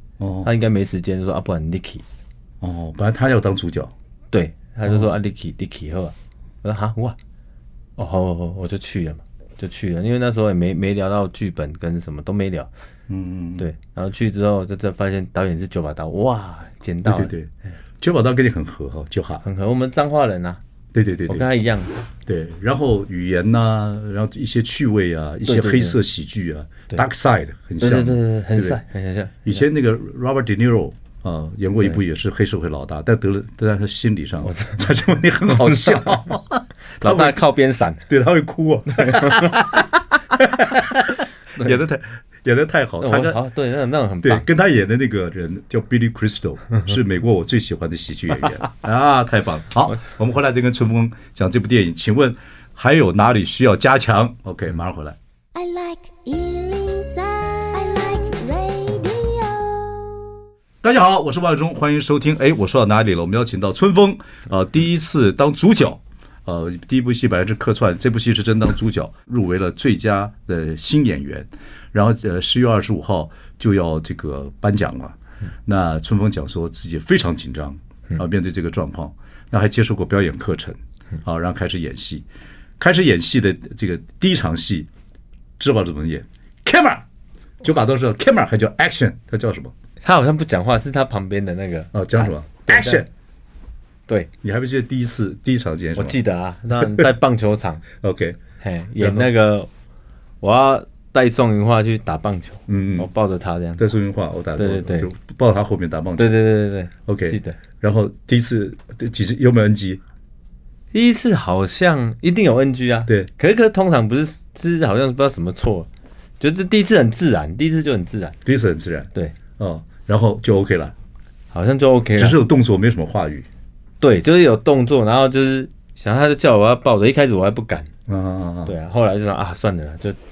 哦他应该没时间，就说啊，不然 Nicky，哦，本来他要当主角，对，他就说、哦啊，Nicky Nicky 后，我说哈哇，哦好好好，我就去了嘛，就去了，因为那时候也没没聊到剧本跟什么都没聊，嗯，对，然后去之后就就发现导演是九把刀，哇，捡到对了，对对，九把刀跟你很合哈，九哈，很合，我们彰化人啊，对对对我跟对他一样，对，然后语言呐，然后一些趣味啊，一些对对对黑色喜剧啊，Dark Side 很对像，对对对，很不对帅，很像。以前那个 Robert De Niro 啊、演过一部也是黑社会老大，但得了，但他心理上，他这问题很好 笑，老大靠边闪，对，他会哭啊，演的太演的太好，那哦他嗯我跟好啊对，那种那种很对棒。跟他演的那个人叫 Billy Crystal，是美国我最喜欢的喜剧演员啊，太棒了！好，我们回来再跟春风讲这部电影，请问还有哪里需要加强？OK，马上回来。 I like Ealing Sound. I like radio. 大家好，我是万忠，欢迎收听。哎，我说到哪里了？我们邀请到春风，呃，第一次当主角，呃，第一部戏本来是客串，这部戏是真当主角，入围了最佳的新演员。然后呃，十月二十五号就要这个颁奖了。那春风讲说自己非常紧张啊，面对这个状况，那还接受过表演课程啊，然后开始演戏。开始演戏的这个第一场戏，知道怎么演？camera，九把刀是 camera 还叫 action，它叫什么？他好像不讲话，是他旁边的那个啊，讲什么对？Action！对，你还不记得第一次第一场演什我么记得啊，那在棒球场， ？OK，嘿，演那个我要带宋云画去打棒球，嗯嗯我抱着他这样，对在说明话，我打对对对就抱他后面打棒球。对对对对 OK，记得。然后第一次几次有没有 NG？第一次好像一定有 NG 啊，对可是可是通常不是是好像不知道什么错，就是第一次很自然，第一次就很自然，第一次很自然，对，哦，然后就 OK 了，好像就 OK 了。只是有动作，没什么话语对，就是有动作，然后就是想他就叫我要抱着，一开始我还不敢，啊。对啊，后来就想啊算了啦，就